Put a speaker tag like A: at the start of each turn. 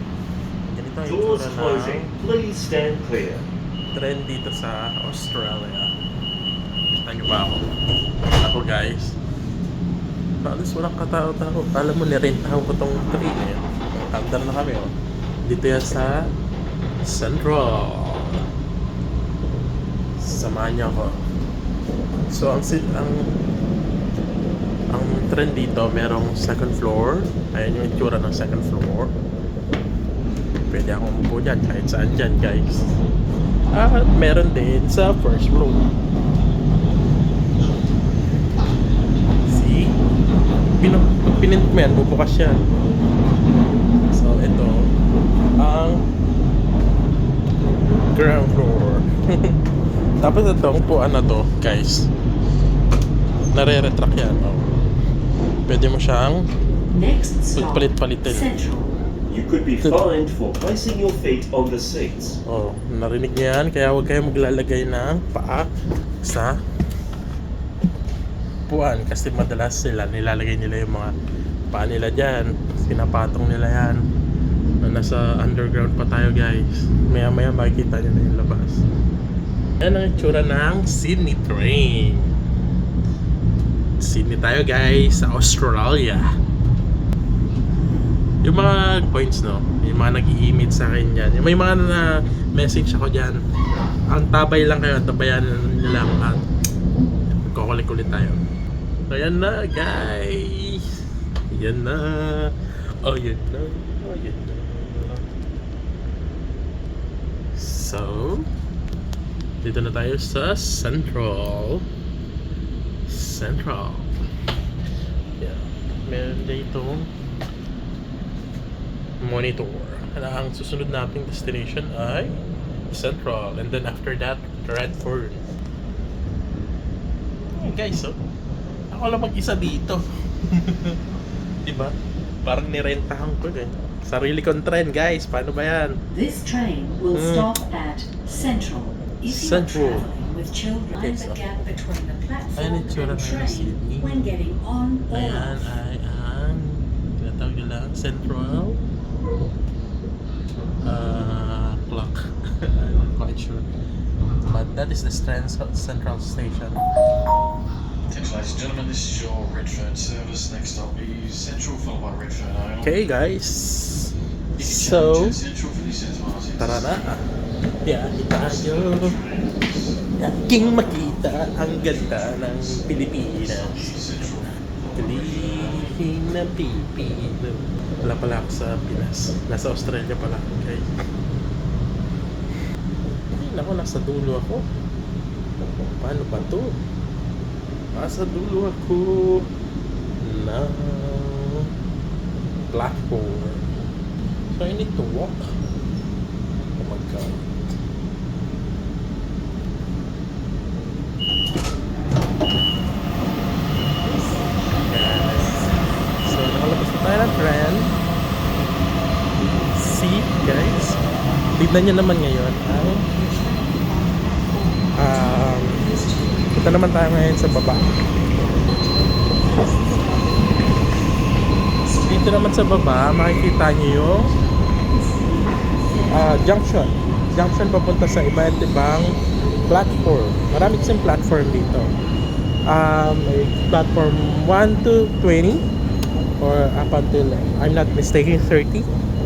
A: Ganito ang
B: Doors
A: itsura
B: closing.
A: ng
B: Please stand clear.
A: trend dito sa Australia. Kita niyo ba ako? Ako guys. Halos walang katao-tao. Alam mo, nirentahan ko tong train eh. Under na kami oh. Dito yan sa Central. Samahan niyo ako. So, ang, si- ang trend dito, merong second floor. Ayan yung itsura ng second floor. Pwede akong umupo dyan kahit saan dyan, guys. At meron din sa first floor. See? Pino, pag pinint mo yan, bubukas yan. So, ito ang ground floor. Tapos ito, upuan na to, guys. Nare-retract yan. Oh. Pwede mo siyang
C: Next stop,
A: palit-palitin.
C: Central.
B: You could be fined for placing your feet on the seats.
A: Oh, narinig niyo yan. Kaya huwag kayo maglalagay ng paa sa puan. Kasi madalas sila nilalagay nila yung mga paa nila dyan. Pinapatong nila yan. Na nasa underground pa tayo guys. Maya maya makikita nyo na yung labas. Yan ang itsura ng Sydney train. Sydney tayo guys sa Australia. Yung mga points, no? Yung mga nag-i-email sa akin yan. May mga na message ako dyan. Ang tabay lang kayo, tabayan lang at magkukulik-ulit tayo. So, yan na, guys. Yan na. Oh, yan na. Oh, yan na. So, dito na tayo sa Central. Central. Yeah. Meron dito monitor. Na ang susunod nating destination ay Central. And then after that, Redford. Hey guys, oh. Ako lang mag-isa dito. diba? Parang nirentahan ko eh. Sarili kong trend, guys. Paano ba yan?
C: This train will
A: Mm.
C: stop at Central. If you
A: Central.
C: are with children,
A: Okay, so-
C: the gap between the platform and
A: ng
C: train
A: Sydney.
C: when getting on or
A: Ayan
C: off.
A: ay ang tinatawag nila Central uh, clock. I'm not quite sure. But that is the Strand Central Station.
D: Attention ladies and gentlemen, this is your Redfern service. Next stop is Central, followed by Redfern Oval.
A: Okay guys. So,
D: change at Central for New South Wales, it's
A: tara na. Biyahe tayo. Aking makita ang ganda ng Pilipinas. Kalihim na Pilipino. Wala pala ako sa Pinas. Nasa Australia pala. Okay. Ay, naku, nasa dulo ako. Paano ba to? Nasa dulo ako na platform. So I need to walk. Oh my god. Guys. So, nakalabas na tayo ng trend. See, guys. Tignan nyo naman ngayon ang um, punta naman tayo ngayon sa baba. Dito naman sa baba, makikita nyo yung ah, junction. Junction papunta sa iba't ibang platform. Marami kasing platform dito. Um, platform 1 to 20 or up until, I'm not mistaken, 30.